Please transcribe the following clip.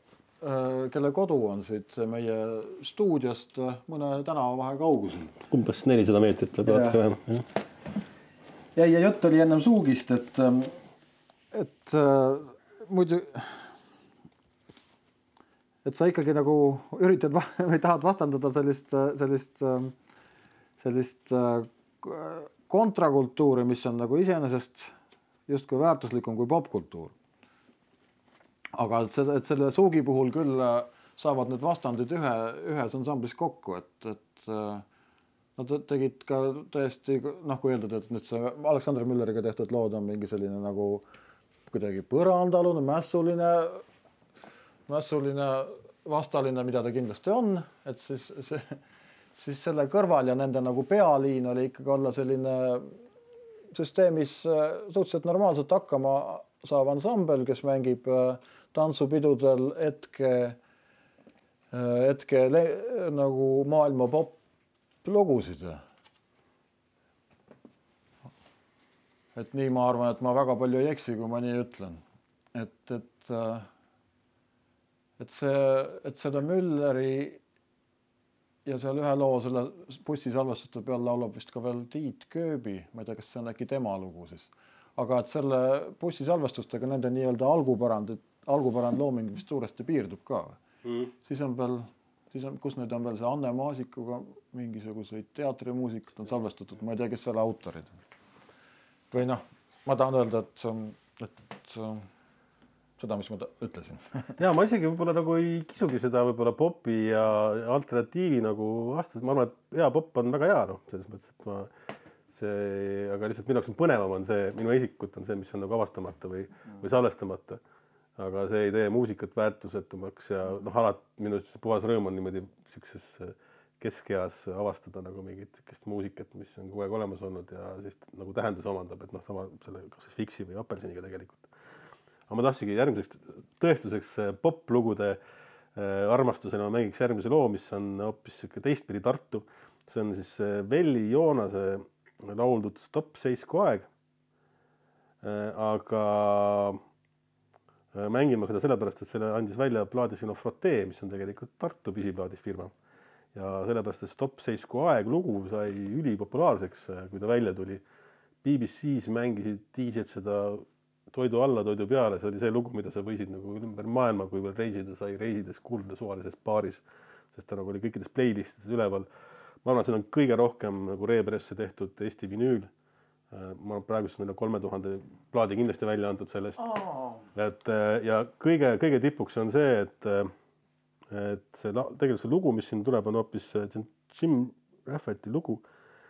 kelle kodu on siit meie stuudiost mõne tänavavahe kaugusel. umbes nelisada meetrit või Jah. natuke vähem. ja, ja jutt oli ennem Suugist, et, et äh, muidu, et sa ikkagi nagu üritad va- või tahad vastandada sellist, sellist, sellist äh, kontrakultuuri, mis on nagu iseenesest justkui väärtuslikum kui popkultuur. aga et seda, et selle Suugi puhul küll äh, saavad need vastandid ühe, ühes ansamblis kokku, et, et äh, Nad tegid ka täiesti noh, kui eeldada, et nüüd see Aleksandr Mülleriga tehtud lood on mingi selline nagu kuidagi põrandalune, mässuline, mässuline, vastaline, mida ta kindlasti on, et siis see, siis selle kõrval ja nende nagu pealiin oli ikkagi olla selline süsteemis äh, suhteliselt normaalselt hakkama saav ansambel, kes mängib äh, tantsupidudel hetke, hetke le- nagu maailma popp lugusid. et nii ma arvan, et ma väga palju ei eksi, kui ma nii ütlen. et, et, et see, et seda Mülleri ja seal ühe loo selle bussisalvestuste peal laulab vist ka veel Tiit Kööbi, ma ei tea, kas see on äkki tema lugu siis. aga et selle bussisalvestustega nende nii-öelda algupärand, algupärandlooming vist suuresti piirdub ka või? siis on veel, siis on, kus nüüd on veel see Anne Maasikuga mingisuguseid teatrimuusikat on salvestatud, ma ei tea, kes selle autorid on. või noh, ma tahan öelda, et see on, et seda, mis ma ütlesin. ja ma isegi võib-olla nagu ei kisugi seda võib-olla popi ja alternatiivi nagu vastas, ma arvan, et hea popp on väga hea noh, selles mõttes, et ma see, aga lihtsalt minu jaoks on põnevam on see, minu isikut on see, mis on nagu avastamata või, või salvestamata. aga see ei tee muusikat väärtusetumaks ja noh, alati minu arust puhas rõõm on niimoodi siukses keskeas avastada nagu mingit sihukest muusikat, mis on kogu aeg olemas olnud ja siis nagu tähenduse omandab, et noh, sama selle kas Fiksi või Apelsiniga tegelikult aga ma tahtsingi järgmiseks tõestuseks poplugude äh, armastusena ma mängiks järgmise loo, mis on hoopis sihuke teistpidi Tartu. see on siis äh, Velli Joonase lauldud Stopp seisku aeg. aga äh, mängin ma seda sellepärast, et selle andis välja plaadifirma Frotee, mis on tegelikult Tartu pisiplaadifirma. ja sellepärast, et Stopp seisku aeg lugu sai ülipopulaarseks, kui ta välja tuli. BBC-s mängisid DJ-d seda toidu alla, toidu peale, see oli see lugu, mida sa võisid nagu ümber maailma, kui veel reisida sai, reisides kuulda suvalises baaris. sest ta nagu oli kõikides playlistides üleval. ma arvan, et seda on kõige rohkem nagu reepresse tehtud Eesti vinüül. ma olen praeguseks neile kolme tuhande plaadi kindlasti välja antud sellest. et äh, ja kõige, kõige tipuks on see, et, et see tegelikult see lugu, mis siin tuleb, on hoopis äh, Jim Rafferty lugu